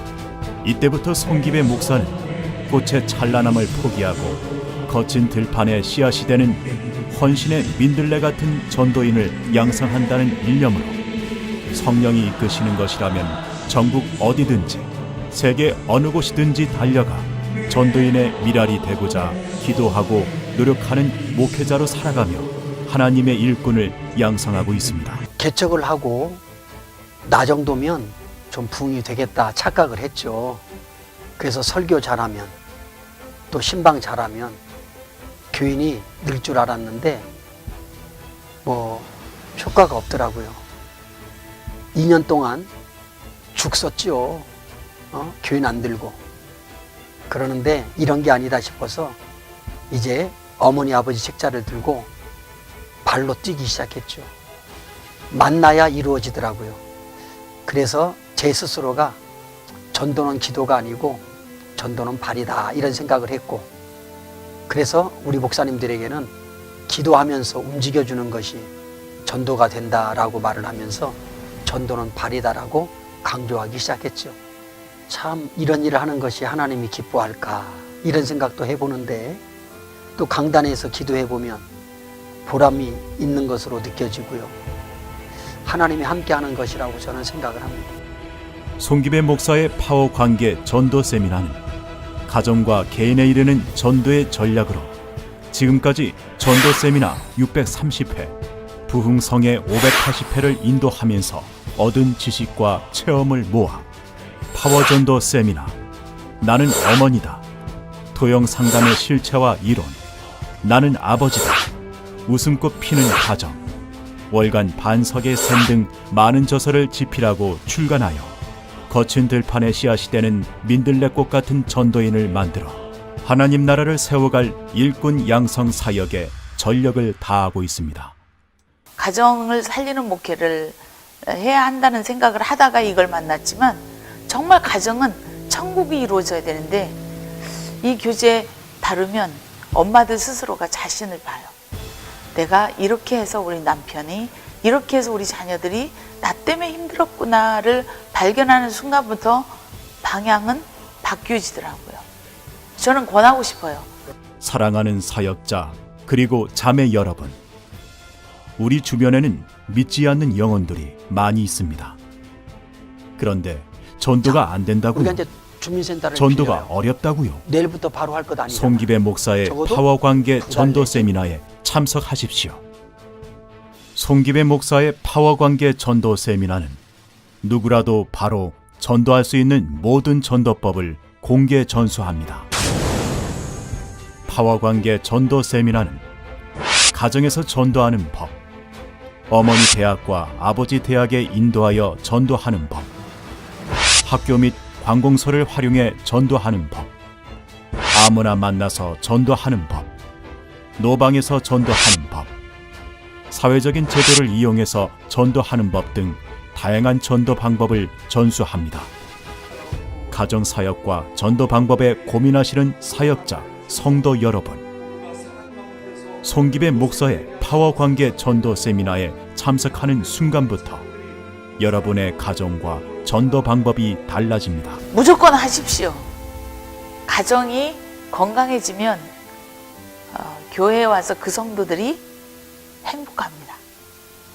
이때부터 송기배 목사는 꽃의 찬란함을 포기하고 거친 들판에 씨앗이 되는 헌신의 민들레 같은 전도인을 양성한다는 일념으로 성령이 이끄시는 것이라면 전국 어디든지 세계 어느 곳이든지 달려가 전도인의 미랄이 되고자 기도하고 노력하는 목회자로 살아가며 하나님의 일꾼을 양성하고 있습니다. 개척을 하고 나 정도면 좀 부흥이 되겠다 착각을 했죠. 그래서 설교 잘하면 또 신방 잘하면 교인이 늘 줄 알았는데 뭐 효과가 없더라고요. 2년 동안 죽 썼죠. 어? 교인 안 들고. 그러는데 이런 게 아니다 싶어서 이제 어머니 아버지 책자를 들고 발로 뛰기 시작했죠. 만나야 이루어지더라고요. 그래서 제 스스로가 전도는 기도가 아니고 전도는 발이다 이런 생각을 했고 그래서 우리 목사님들에게는 기도하면서 움직여주는 것이 전도가 된다라고 말을 하면서 전도는 발이다라고 강조하기 시작했죠. 참 이런 일을 하는 것이 하나님이 기뻐할까 이런 생각도 해보는데 또 강단에서 기도해 보면 보람이 있는 것으로 느껴지고요. 하나님이 함께하는 것이라고 저는 생각을 합니다. 송기배 목사의 파워 관계 전도 세미나는 가정과 개인에 이르는 전도의 전략으로 지금까지 전도 세미나 630회, 부흥성회 580회를 인도하면서 얻은 지식과 체험을 모아 파워 전도 세미나 나는 어머니다 도형 상담의 실체와 이론 나는 아버지다 웃음꽃 피는 가정 월간 반석의 샘 등 많은 저서를 집필하고 출간하여 거친 들판에 씨앗이 되는 민들레꽃 같은 전도인을 만들어 하나님 나라를 세워갈 일꾼 양성 사역에 전력을 다하고 있습니다. 가정을 살리는 목회를 해야 한다는 생각을 하다가 이걸 만났지만 정말 가정은 천국이 이루어져야 되는데 이 교재 다루면 엄마들 스스로가 자신을 봐요. 내가 이렇게 해서 우리 남편이 이렇게 해서 우리 자녀들이 나 때문에 힘들었구나를 발견하는 순간부터 방향은 바뀌어지더라고요. 저는 권하고 싶어요. 사랑하는 사역자 그리고 자매 여러분 우리 주변에는 믿지 않는 영혼들이 많이 있습니다. 그런데 전도가 안. 우리가 이제 주민센터를 전도가 빌려요. 어렵다고요. 내일부터 바로 할 것 아니잖아. 송기배 목사의 적어도 파워 관계 두달 전도 내지. 세미나에 참석하십시오. 송기배 목사의 파워 관계 전도 세미나는 누구라도 바로 전도할 수 있는 모든 전도법을 공개 전수합니다. 파워 관계 전도 세미나는 가정에서 전도하는 법, 어머니 대학과 아버지 대학에 인도하여 전도하는 법, 학교 및 관공서를 활용해 전도하는 법, 아무나 만나서 전도하는 법, 노방에서 전도하는 법, 사회적인 제도를 이용해서 전도하는 법 등 다양한 전도 방법을 전수합니다. 가정 사역과 전도 방법에 고민하시는 사역자, 성도 여러분, 송기배 목사의 파워 관계 전도 세미나에 참석하는 순간부터 여러분의 가정과 전도 방법이 달라집니다. 무조건 하십시오. 가정이 건강해지면 어, 교회에 와서 그 성도들이 행복합니다.